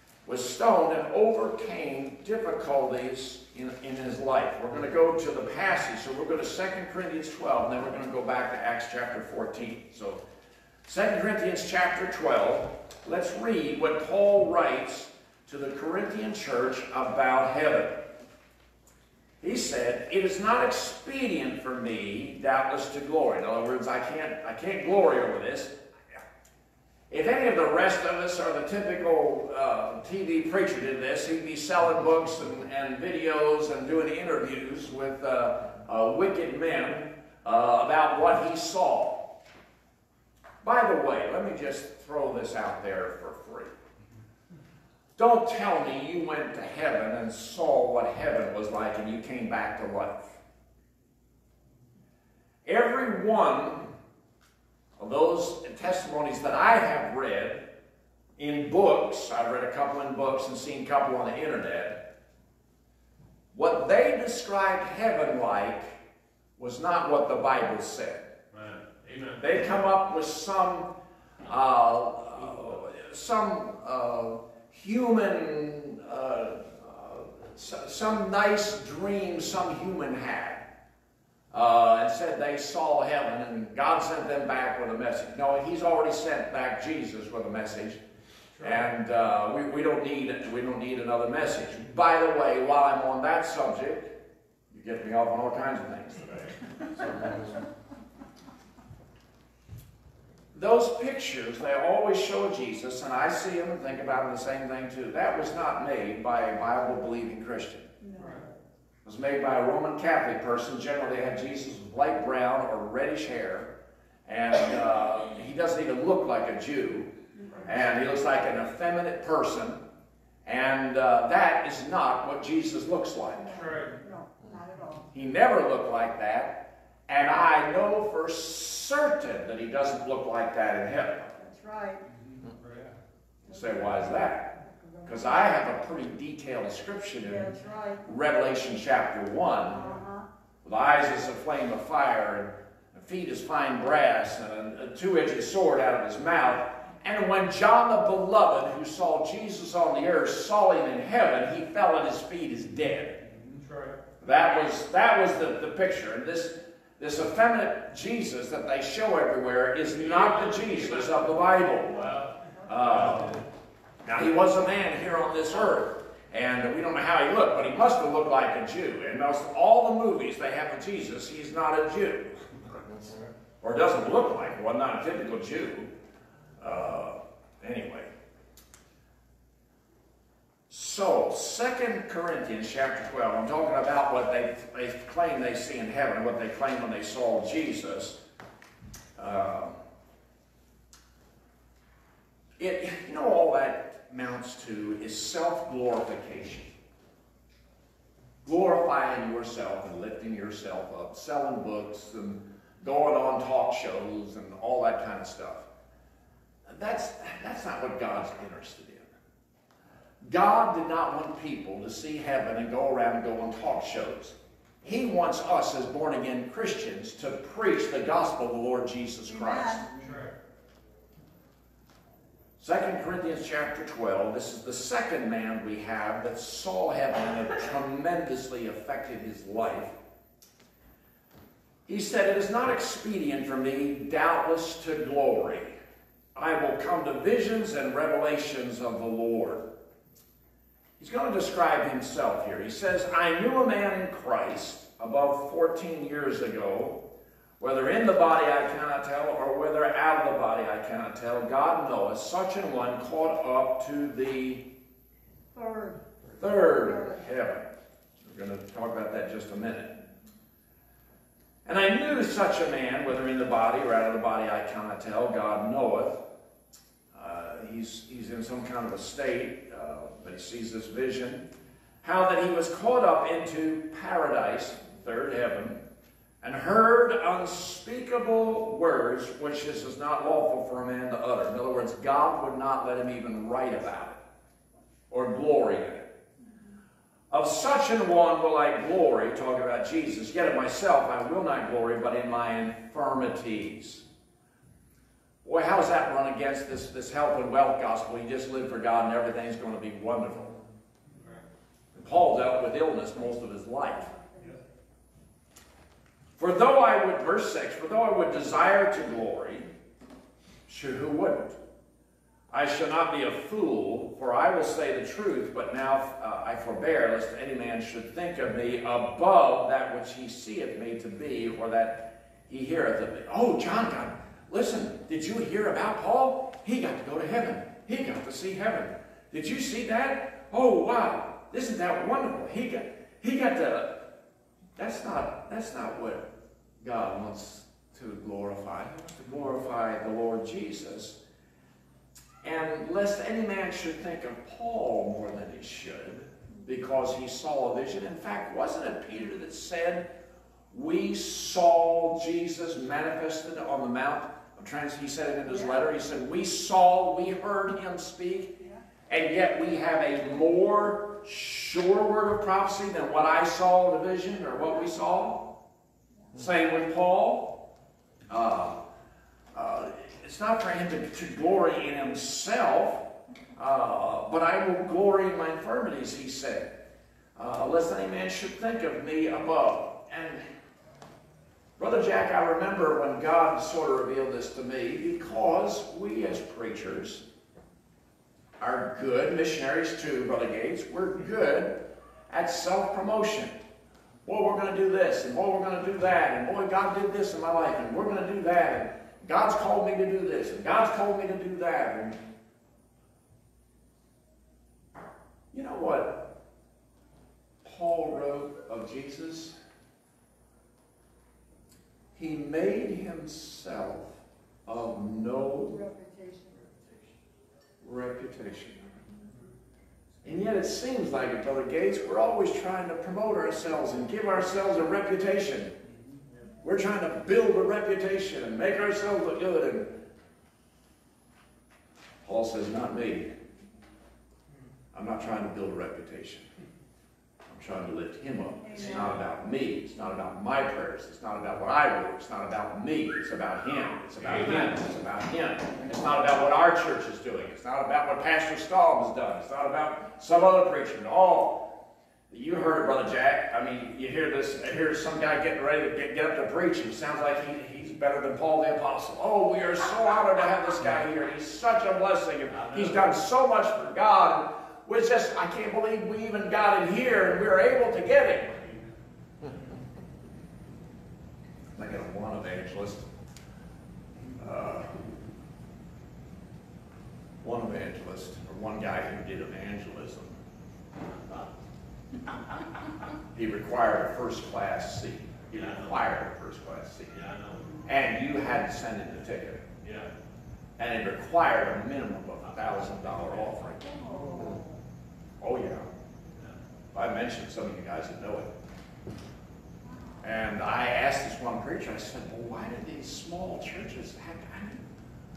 was stoned, and overcame difficulties in, in his life. We're going to go to the passage. So we're going to 2 Corinthians 12, and then we're going to go back to Acts chapter 14. So 2 Corinthians chapter 12, let's read what Paul writes to the Corinthian church about heaven. He said, It is not expedient for me, doubtless, to glory. In other words, I can't, I can't glory over this. If any of the rest of us are the typical uh, TV preacher did this, he'd be selling books and, and videos and doing interviews with uh, uh, wicked men about what he saw. By the way, let me just throw this out there for free. Don't tell me you went to heaven and saw what heaven was like and you came back to life. Every one of those testimonies that I have read in books, I've read a couple in books and seen a couple on the internet, what they described heaven like was not what the Bible said. Amen. They come up with some uh, uh, some uh, human, uh, uh, some nice dream some human had. Uh, and said they saw heaven and God sent them back with a message. No, He's already sent back Jesus with a message, and uh, we, we don't need we don't need another message. By the way, while I'm on that subject, you get me off on all kinds of things today. Those pictures, they always show Jesus, and I see them and think about him the same thing too. That was not made by a Bible believing Christian. No. It was made by a Roman Catholic person. Generally, they had Jesus with light brown or reddish hair, and uh, he doesn't even look like a Jew, and he looks like an effeminate person, and uh, that is not what Jesus looks like. Right. No, not at all. He never looked like that, and I know for certain that he doesn't look like that in heaven. That's right. You say, why is that? Because I have a pretty detailed description in That's right. Revelation chapter 1 Uh-huh. with eyes as a flame of fire and feet as fine brass and a, a two-edged sword out of his mouth. And when John the Beloved, who saw Jesus on the earth, saw him in heaven, he fell at his feet as dead. That's right. That was, that was the, the picture. And this, this effeminate Jesus that they show everywhere is not the Jesus of the Bible. Uh, now, he was a man here on this earth, and we don't know how he looked, but he must have looked like a Jew. And most all the movies they have of Jesus, he's not a Jew. Or doesn't look like one, not a typical Jew. Uh, anyway. So, Second Corinthians chapter 12, I'm talking about what they, they claim they see in heaven, what they claim when they saw Jesus. Uh, it, you know, all that amounts to is self glorification. Glorifying yourself and lifting yourself up, selling books and going on talk shows and all that kind of stuff. That's, that's not what God's interested in. God did not want people to see heaven and go around and go on talk shows. He wants us as born again Christians to preach the gospel of the Lord Jesus Christ. Amen. That's right. 2 Corinthians chapter 12, this is the second man we have that saw heaven and it tremendously affected his life. He said, It is not expedient for me, doubtless, to glory. I will come to visions and revelations of the Lord. He's going to describe himself here. He says, I knew a man in Christ above 14 years ago, whether in the body I cannot tell, or whether out of the body I cannot tell. God knoweth, such an one caught up to the Third. third heaven. We're going to talk about that in just a minute. And I knew such a man, whether in the body or out of the body I cannot tell, God knoweth. Uh, he's, he's in some kind of a state, uh, but he sees this vision. How that he was caught up into paradise, third heaven, and heard unspeakable words which is not lawful for a man to utter. In other words, God would not let him even write about it or glory in it. Of such an one will I glory, talking about Jesus. Yet of myself I will not glory, but in my infirmities. Boy, how does that run against this, this health and wealth gospel? You just live for God and everything's going to be wonderful. And Paul dealt with illness most of his life. For though I would, verse 6, for though I would desire to glory, sure, who wouldn't? I shall not be a fool, for I will say the truth, but now uh, I forbear, lest any man should think of me above that which he seeth me to be, or that he heareth of me. Oh, John God, listen, did you hear about Paul? He got to go to heaven. He got to see heaven. Did you see that? Oh, wow. Isn't that wonderful? He got, he got to, that's not, that's not what God wants to glorify. He wants to glorify the Lord Jesus. And lest any man should think of Paul more than he should, because he saw a vision. In fact, wasn't it Peter that said, We saw Jesus manifested on the Mount Trans? He said it in his Yeah. letter. He said, We saw, we heard him speak, Yeah. and yet we have a more sure word of prophecy than what I saw in the vision or what we saw. Same with Paul. Uh, uh, it's not for him to, to glory in himself, uh, but I will glory in my infirmities, he said. Uh, lest any man should think of me above. And Brother Jack, I remember when God sort of revealed this to me because we as preachers are good, missionaries too, Brother Gates, we're good at self-promotion. Well, we're going to do this, and boy, we're going to do that, and boy, God did this in my life, and we're going to do that, and God's called me to do this, and God's called me to do that. And you know what Paul wrote of Jesus? He made himself of no Reputation. reputation. And yet it seems like it, Brother Gates, we're always trying to promote ourselves and give ourselves a reputation. We're trying to build a reputation and make ourselves look good. And Paul says, not me. I'm not trying to build a reputation. I'm trying to lift him up. It's not about me. It's not about my prayers. It's not about what I do. It's not about me. It's about him. It's about him. It's about him. It's not about what our church is doing. It's not about what Pastor Stahl has done. It's not about some other preacher. Oh, you heard it, Brother Jack. I mean, you hear this, I hear some guy getting ready to get, get up to preach, and it sounds like he, he's better than Paul the Apostle. Oh, we are so honored to have this guy here. He's such a blessing. and He's done so much for God. We're just, I can't believe we even got him here and we were able to get him. I got one evangelist. Uh, one evangelist, or one guy who did evangelism. He required a first class seat. He required a first class seat. Yeah, I know. And you had to send in the ticket. Yeah. And it required a minimum of a thousand dollar offering. Oh, Oh, yeah. I mentioned some of you guys that know it. And I asked this one preacher, I said, well, why do these small churches have, I mean,